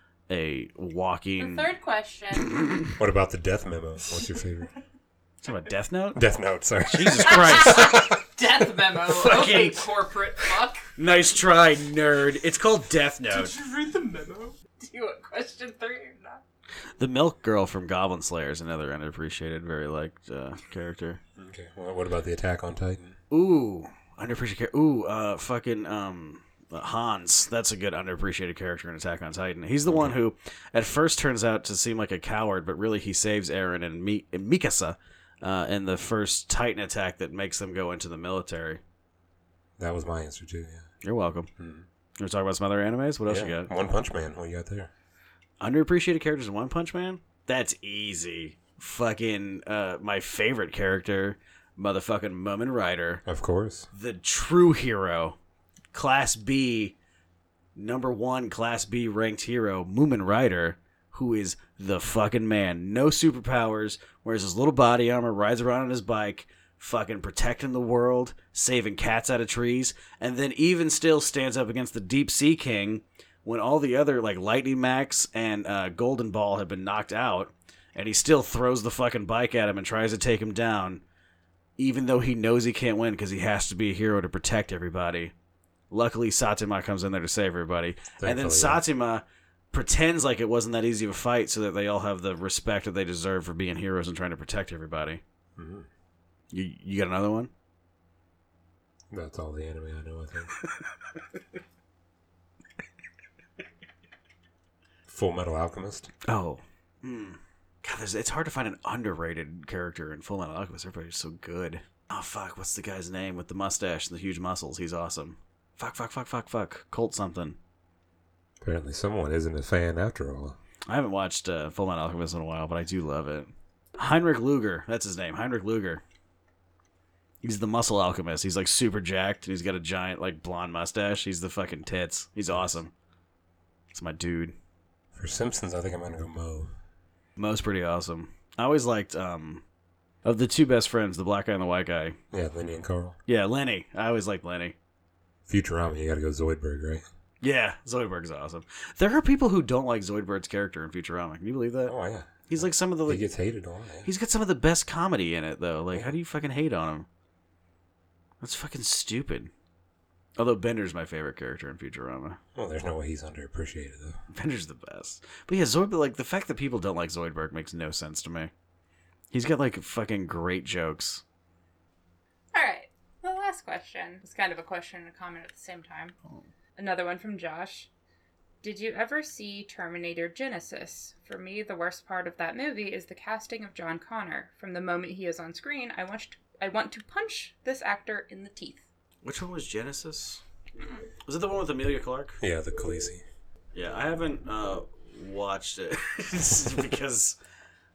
a The walking. third question. What about the death memo? What's your favorite? Talking about Death Note. death note. Sorry. Jesus Christ! Death memo. Fucking- Okay, corporate fuck. nice try, nerd. It's called Death Note. you read the memo? Do you want question three or not? The Milk Girl from Goblin Slayer is another underappreciated, very liked uh, character. okay. Well, what about the Attack on Titan? Ooh, underappreciated character. Ooh, uh, fucking um, Hans. That's a good underappreciated character in Attack on Titan. He's the one who, at first, turns out to seem like a coward, but really he saves Eren and, Mi- and Mikasa uh, in the first Titan attack that makes them go into the military. That was my answer too. Yeah. You're welcome. Mhm. You want to talk about some other animes? What else Yeah. you got? One Punch Man. What you got there? Underappreciated characters in One Punch Man? That's easy. Fucking uh, my favorite character, motherfucking Mumen Rider. Of course. the true hero, Class B, number one Class B ranked hero, Moomin Rider, who is the fucking man. No superpowers, wears his little body armor, rides around on his bike, fucking protecting the world, saving cats out of trees, and then even still stands up against the Deep Sea King when all the other, like Lightning Max and uh, Golden Ball, have been knocked out. And he still throws the fucking bike at him and tries to take him down even though he knows he can't win because he has to be a hero to protect everybody. Luckily, Satima comes in there to save everybody. and then Thankfully, Satima pretends like it wasn't that easy of a fight so that they all have the respect that they deserve for being heroes and trying to protect everybody. Mhm. You, you got another one? That's all the anime I know. I think. Full Metal Alchemist. Oh. Hmm. God, there's, it's hard to find an underrated character in Full Metal Alchemist. Everybody's so good. Oh fuck, what's the guy's name with the mustache and the huge muscles? He's awesome. Fuck, fuck, fuck, fuck, fuck. Colt something. Apparently, someone isn't a fan after all. I haven't watched uh, Full Metal Alchemist in a while, but I do love it. Heinrich Luger, that's his name. Heinrich Luger. He's the muscle alchemist. He's like super jacked, and he's got a giant like blonde mustache. He's the fucking tits. He's awesome. It's my dude. For Simpsons, I think I'm gonna go Mo. Mo's pretty awesome. I always liked um, of the two best friends, the black guy and the white guy. Yeah, Lenny and Carl. Yeah, Lenny. I always liked Lenny. Futurama, you gotta go Zoidberg, right? Yeah, Zoidberg's awesome. There are people who don't like Zoidberg's character in Futurama. Can you believe that? Oh yeah, He's like some of the he like, gets hated on. eh? he's got some of the best comedy in it though. Like, how do you fucking hate on him? That's fucking stupid. Although Bender's my favorite character in Futurama. Well, there's no way he's underappreciated though. Bender's the best. But yeah, Zoidberg. Like the fact that people don't like Zoidberg makes no sense to me. He's got like fucking great jokes. All right. The last question It's kind of a question and a comment at the same time. Another one from Josh. Did you ever see Terminator Genesis? For me, the worst part of that movie is the casting of John Connor. From the moment he is on screen, I want to, I want to punch this actor in the teeth. Which one was Genesis? Was it the one with Amelia Clark? Yeah, the Khaleesi. Yeah, I haven't uh, watched it because